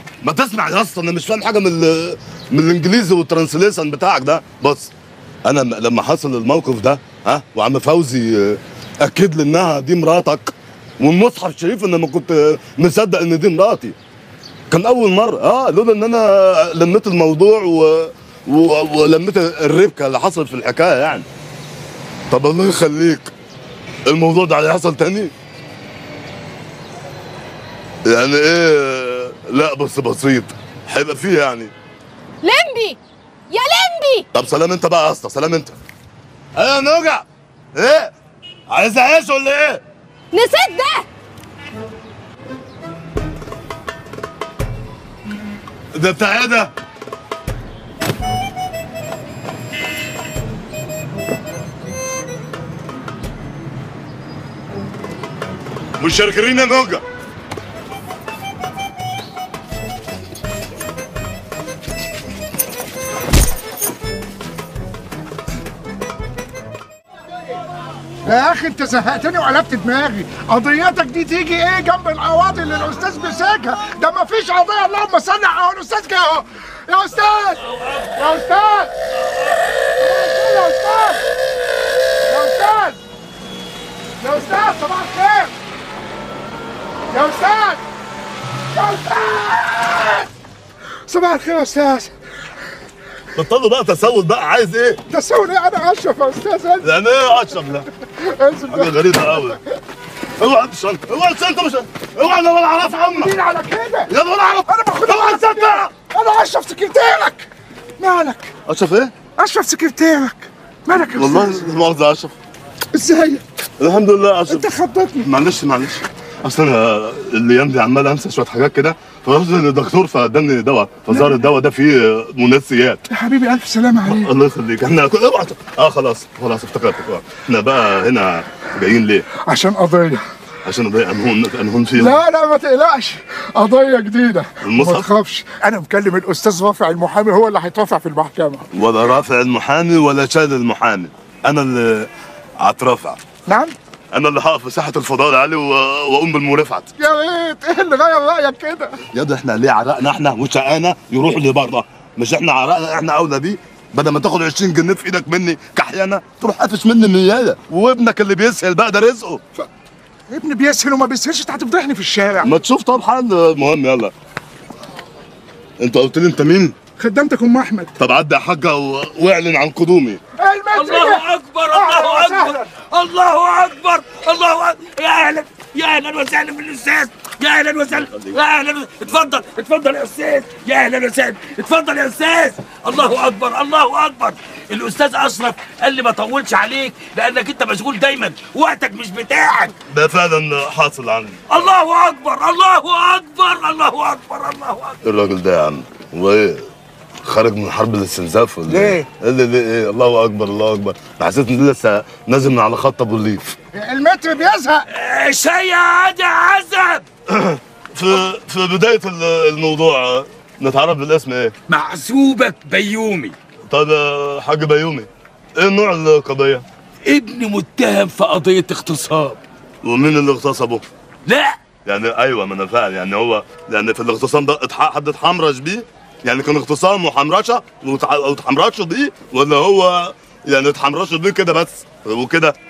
ما تسمع يا اسطى أنا مش فاهم حاجة من من الإنجليزي والترانسليشن بتاعك ده. بص أنا لما حصل الموقف ده ها وعم فوزي آه، أكد لي إنها دي مراتك والمصحف الشريف أنا ما كنت آه، مصدق إن دي مراتي. كان أول مرة آه لولا إن أنا لميت الموضوع و... و... ولميت الربكة اللي حصلت في الحكاية يعني. طب الله يخليك الموضوع ده هيحصل تاني؟ يعني إيه لا بس بسيط. هيبقى فيه يعني. لمبي! يا لمبي! طب سلام انت بقى يا اسطى سلام انت. إيه يا نوجع إيه؟ عايز اعيش ولا إيه؟ نسيت ده! ده بتاع إيه ده؟ مش شاركين يا نوجع يا أخي أنت زهقتني وقلبت دماغي. قضيتك دي تيجي إيه جنب القواضي اللي الأستاذ مسكها ده ما فيش قضية. اللهم صل على الأستاذ جه أهو. يا أستاذ يا أستاذ. يا أستاذ. يا أستاذ. يا أستاذ صباح الخير. يا أستاذ. يا أستاذ. صباح الخير يا أستاذ. بطلوا بقى تسول بقى عايز إيه؟ تسوي إيه؟ أنا أشرف يا أستاذ انزل يعني إيه اشرب ده أنزل حاجة غريبة قوي اوعى تشنط اوعى تشنط مش اوعى أنا ولا اعرف عمك مين على كده؟ يا ولا أعرف. أنا باخد اوعى تصدق أنا أشرف سكرتيرك. مالك؟ أشرف إيه؟ أشرف سكرتيرك. مالك يا والله أستاذ؟ لا مؤاخذة أشرف. إزاي؟ الحمد لله يا أشرف. أنت خضتني. معلش معلش. أصل أنا الأيام دي عمال انسى شوية حاجات كده فرحت للدكتور فاداني دواء فظهر الدواء ده فيه منسيات. يا حبيبي ألف سلامة عليك. الله يخليك. إحنا أوعى آه خلاص خلاص افتكرت آه. إحنا بقى هنا جايين ليه؟ عشان قضية. عشان نضيع انهون أنهون فيها لا لا ما تقلقش. قضية جديدة؟ ما تخافش. أنا مكلم الأستاذ رافع المحامي هو اللي هيترافع في المحكمة. ولا رافع المحامي ولا شايل المحامي. أنا اللي هترافع نعم؟ أنا اللي هقف في ساحه الفضاء العالي و- وأقوم بالمرافعة. يا ريت إيه اللي غير رأيك كده؟ يا ده إحنا ليه عرقنا إحنا وشقانا يروح لبره. مش إحنا عرقنا إحنا أولى بيه. بدل ما تاخد 20 جنيه في إيدك مني كحيانه تروح قافش مني مياية. وابنك اللي بيسهل بقى ده رزقه. ابني بيسهل وما بيسهلش أنت هتفضحني في الشارع. ما تشوف طب حل. المهم يلا. أنت قلت لي أنت مين؟ خدمتك أم أحمد. طب عدي يا حاجة. واعلن عن قدومي. الله أكبر الله أكبر الله أكبر الله أكبر. يا أهلا يا أهلا وسهلا بالاستاذ يا أهلا وسهلا يا أهلا اتفضل اتفضل يا أستاذ. يا أهلا وسهلا اتفضل يا أستاذ. الله أكبر الله أكبر. الأستاذ أشرف قال لي ما اطولش عليك لأنك أنت مشغول دايما. وقتك مش بتاعك. ده فعلا حاصل عندي الله أكبر الله أكبر الله أكبر الله أكبر. إيه الراجل ده يا عم؟ هو إيه؟ خارج من حرب الاستنزاف ولا ليه؟ إيه؟ اللي ليه إيه الله أكبر الله أكبر أنا حسيت اني لسه نازل من على خط أبو الليف المتر بيزهق شيء عادي عزب في في بداية ال- الموضوع نتعرف بالاسم إيه؟ محسوبك بيومي طب يا حاج بيومي إيه نوع القضية؟ ابن متهم في قضية اغتصاب ومين اللي اغتصبه؟ لا يعني أيوه ما أنا فاهم يعني هو يعني في الاغتصام ده حد اتحمرش بيه؟ يعني كان اغتصام وحمرشه وتح- أو اتحمرشوا بيه ولا هو يعني اتحمرشوا بيه كده بس وكده؟